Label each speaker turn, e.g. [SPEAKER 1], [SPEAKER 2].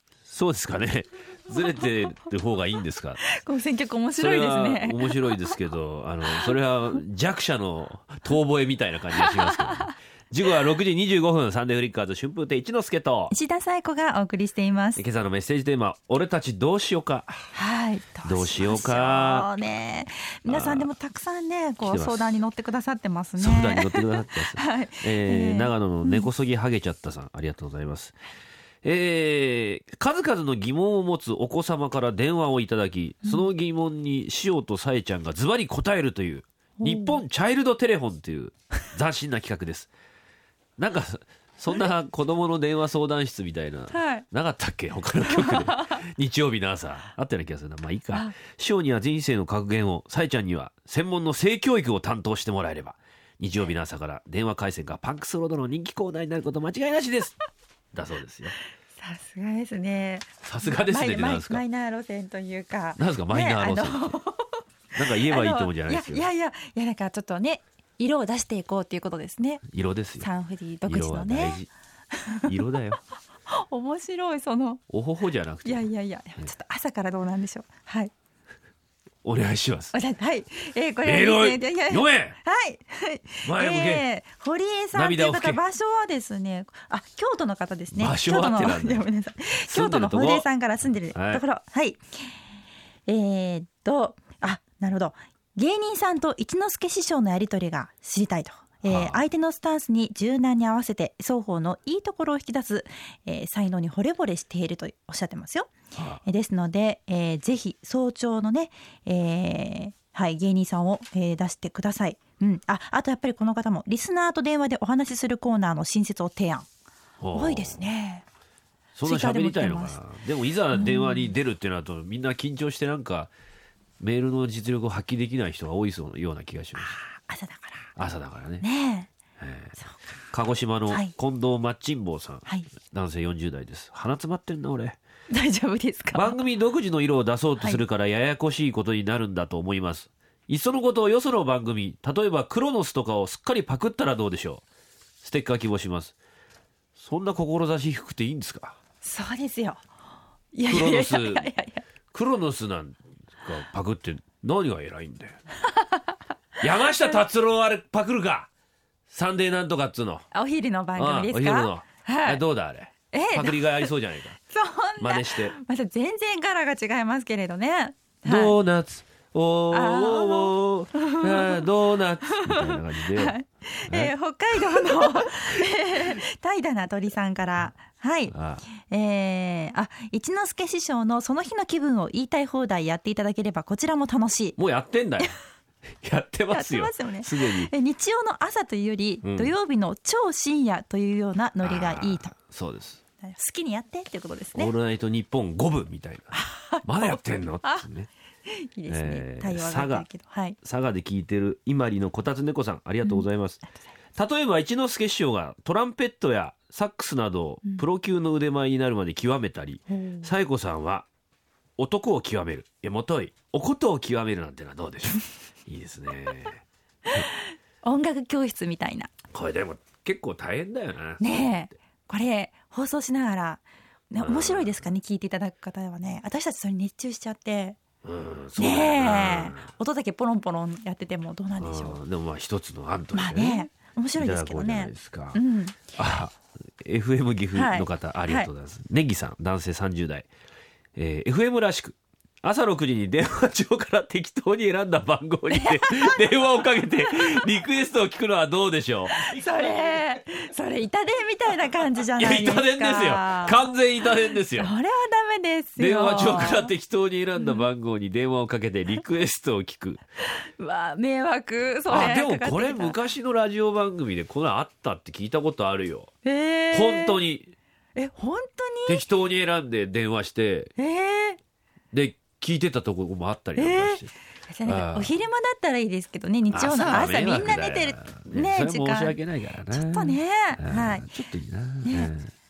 [SPEAKER 1] そうですか ねずれてる方がいいんですか
[SPEAKER 2] この選曲面
[SPEAKER 1] そ
[SPEAKER 2] 白
[SPEAKER 1] れ
[SPEAKER 2] いです
[SPEAKER 1] は
[SPEAKER 2] ね。
[SPEAKER 1] 面白いですけどあのそれは弱者の遠吠えみたいな感じがしますけど、 ね、時刻は6時25分サンデーフリッカーズ春風亭一之輔と
[SPEAKER 2] 石田彩子がお送りしています。
[SPEAKER 1] 今朝のメッセージテーマ「俺たちどうしようか」
[SPEAKER 2] はい、
[SPEAKER 1] どうしようか
[SPEAKER 2] どうしましょうね。皆さんでもたくさんね、
[SPEAKER 1] 来
[SPEAKER 2] こ
[SPEAKER 1] てま
[SPEAKER 2] う
[SPEAKER 1] す
[SPEAKER 2] 相談に乗ってくださってますね。
[SPEAKER 1] 相談に乗ってくださってます。
[SPEAKER 2] はい
[SPEAKER 1] えー
[SPEAKER 2] えー
[SPEAKER 1] 長野の根こそぎハゲちゃったさん、ありがとうございます。えー数々の疑問を持つお子様から電話をいただき、その疑問に塩とさえちゃんがズバリ答えるという、日本チャイルドテレフォンという斬新な企画です。なんか、そんな子供の電話相談室みたいな、
[SPEAKER 2] はい
[SPEAKER 1] なかったっけ他の 局で。日曜日の朝。あったような気がするな。まあいいか。師匠には人生の格言を、さえちゃんには専門の性教育を担当してもらえれば、日曜日の朝から電話回線がパンクスロードの人気コーナーになること間違いなし です。だそうですよ。
[SPEAKER 2] さすがですね。
[SPEAKER 1] さすがですねって
[SPEAKER 2] マイ
[SPEAKER 1] なんですか
[SPEAKER 2] マイマイナー路線というか。
[SPEAKER 1] なんですかマイナー路線
[SPEAKER 2] ねあの
[SPEAKER 1] なんか言えばいいと思うんじゃないです
[SPEAKER 2] い
[SPEAKER 1] よ。
[SPEAKER 2] やいやいやいやなんかちょっとね、色を出していこうっていうことですね。
[SPEAKER 1] 色ですよ。
[SPEAKER 2] サンフリー独自
[SPEAKER 1] 色
[SPEAKER 2] の
[SPEAKER 1] は大
[SPEAKER 2] ね。
[SPEAKER 1] 事。 色だよ。
[SPEAKER 2] 面白いその。
[SPEAKER 1] おほほじゃなく
[SPEAKER 2] いや
[SPEAKER 1] て。
[SPEAKER 2] いやいや、ちょっと朝からどうなんでしょう。はい。
[SPEAKER 1] お願いします。
[SPEAKER 2] おじゃはい。えー、こ
[SPEAKER 1] メー
[SPEAKER 2] れ
[SPEAKER 1] ルを
[SPEAKER 2] はですねいやいや
[SPEAKER 1] 読め
[SPEAKER 2] はい。はい
[SPEAKER 1] 前向け
[SPEAKER 2] えー堀江さんとい
[SPEAKER 1] 涙を
[SPEAKER 2] う
[SPEAKER 1] 拭け
[SPEAKER 2] 方、場所はですね、あ、京都の方ですね。
[SPEAKER 1] 場所はってなんだよ
[SPEAKER 2] 京都の ごめんなさい。
[SPEAKER 1] 住
[SPEAKER 2] 京
[SPEAKER 1] んで
[SPEAKER 2] 都
[SPEAKER 1] る
[SPEAKER 2] の
[SPEAKER 1] とこ
[SPEAKER 2] 堀江さんから住んでるとこ
[SPEAKER 1] はい
[SPEAKER 2] ろ、はい。えーっと、あ、なるほど。芸人さんと一之輔師匠のやりとりが知りたいと。えー
[SPEAKER 1] はあ
[SPEAKER 2] 相手のスタンスに柔軟に合わせて双方のいいところを引き出す、えー才能に惚れ惚れしているとおっしゃってますよ。
[SPEAKER 1] は
[SPEAKER 2] えーですので、えーぜひ早朝のね、えーはい、芸人さんを、えー出してください。うん、ああとやっぱりこの方もリスナーと電話でお話しするコーナーの新設を提案多いですね。
[SPEAKER 1] そんな喋りたいのかな
[SPEAKER 2] Twitter
[SPEAKER 1] でもいざ電話に出るってなると、みんな緊張してなんかメールの実力を発揮できない人が多いそうような気がします
[SPEAKER 2] 朝だか
[SPEAKER 1] 朝だからね
[SPEAKER 2] らね
[SPEAKER 1] ええ
[SPEAKER 2] そうか
[SPEAKER 1] 鹿児島の
[SPEAKER 2] は
[SPEAKER 1] 近
[SPEAKER 2] い
[SPEAKER 1] 藤マッチンボウさん、
[SPEAKER 2] はい
[SPEAKER 1] 男性40代です鼻詰まってんな俺
[SPEAKER 2] え大丈夫ですか、
[SPEAKER 1] 番組独自の色を出そうとするからややこしいことになるんだと思います、いっそのことをよその番組例えばクロノスとかをすっかりパクったらどうでしょうステッカー希望しますそんな志低くていいんですか
[SPEAKER 2] そうですよ。いやいやいやいやいやいや
[SPEAKER 1] クロノスなんかパクって何が偉いんだよ 山下達郎あれパクるかサンデーなんとかっつうの
[SPEAKER 2] お昼の番
[SPEAKER 1] ああお
[SPEAKER 2] 組で
[SPEAKER 1] 昼
[SPEAKER 2] す
[SPEAKER 1] の
[SPEAKER 2] か、はい
[SPEAKER 1] あどうだあれ
[SPEAKER 2] ええ
[SPEAKER 1] パクリがありそうじゃない か
[SPEAKER 2] そんな
[SPEAKER 1] 真似して
[SPEAKER 2] また全然柄が違いますけれどね。はい
[SPEAKER 1] ドーナツおー
[SPEAKER 2] あー
[SPEAKER 1] おーお ーあードーナツみたいな感じで、
[SPEAKER 2] えー北海道の、 えー、平田な鳥さんから。はい。
[SPEAKER 1] あ
[SPEAKER 2] えー、あ、一之輔師匠のその日の気分を言いたい放題やっていただければこちらも楽しい。
[SPEAKER 1] もうやってん だよやってますよ
[SPEAKER 2] やってますよね
[SPEAKER 1] すでに
[SPEAKER 2] え日曜の朝というより、
[SPEAKER 1] うん
[SPEAKER 2] 土曜日の超深夜というようなノリがいいと
[SPEAKER 1] あー。そうです、
[SPEAKER 2] 好きにやってっていうことです
[SPEAKER 1] オー
[SPEAKER 2] ね。
[SPEAKER 1] ルナイトニッポン5部みたい なまだやってんのってね
[SPEAKER 2] いいですね。
[SPEAKER 1] えー
[SPEAKER 2] 対応ができるけど。はい。
[SPEAKER 1] 佐賀で聞いてる伊万里のこたつ猫さんありがとうございます、例えば一之輔師匠がトランペットやサックスなどをプロ級の腕前になるまで極めたり
[SPEAKER 2] ん
[SPEAKER 1] 佐恵子さんは男を極めるいやもといおことを極めるなんてのはどうでしょう いいですね
[SPEAKER 2] 音楽教室みたいな。
[SPEAKER 1] これでも結構大変だよな、
[SPEAKER 2] ねえ。これ、放送しながら、ね、面白いですかね、聞いていただく方はね。私たちそれ熱中しちゃって。
[SPEAKER 1] うんそうだよな
[SPEAKER 2] ねえ音だけポロンポロンやっててもどうなんでしょう
[SPEAKER 1] うんでもまあ一つの案とし
[SPEAKER 2] まあ
[SPEAKER 1] てね,、
[SPEAKER 2] ね面白いですけ
[SPEAKER 1] こ
[SPEAKER 2] ど
[SPEAKER 1] うじゃない
[SPEAKER 2] ね
[SPEAKER 1] ですか、
[SPEAKER 2] うん
[SPEAKER 1] あ FM 岐阜の方、ありがとうございます、ネギさん男性30代、えー FM らしく朝6時に電話帳から適当に選んだ番号に て電話をかけてリクエストを聞くのはどうで しょう
[SPEAKER 2] それそれ痛手みたいな感じじゃ
[SPEAKER 1] いや
[SPEAKER 2] ないですか
[SPEAKER 1] 痛電ですよ完全痛電です よ
[SPEAKER 2] それはダメですよ
[SPEAKER 1] 電話帳から適当に選んだ番号に電話をかけてリクエストを聞く
[SPEAKER 2] うわ迷惑それ
[SPEAKER 1] あでもこれ
[SPEAKER 2] かかってき
[SPEAKER 1] 昔のラジオ番組でこんなのあったって聞いたことあるよ
[SPEAKER 2] たえー
[SPEAKER 1] 本当に
[SPEAKER 2] え本当に
[SPEAKER 1] 適当に選んで電話して
[SPEAKER 2] えー
[SPEAKER 1] で聞いてたところもあったりなんかして、
[SPEAKER 2] じゃあなん
[SPEAKER 1] あ
[SPEAKER 2] か
[SPEAKER 1] ー
[SPEAKER 2] お昼間だったらいいですけどね日曜の朝みんな寝てるね
[SPEAKER 1] それ申
[SPEAKER 2] 時
[SPEAKER 1] し
[SPEAKER 2] 間
[SPEAKER 1] 訳ないからな
[SPEAKER 2] ちょっとね
[SPEAKER 1] うん
[SPEAKER 2] はい
[SPEAKER 1] ちょっといいな、
[SPEAKER 2] ね
[SPEAKER 1] うん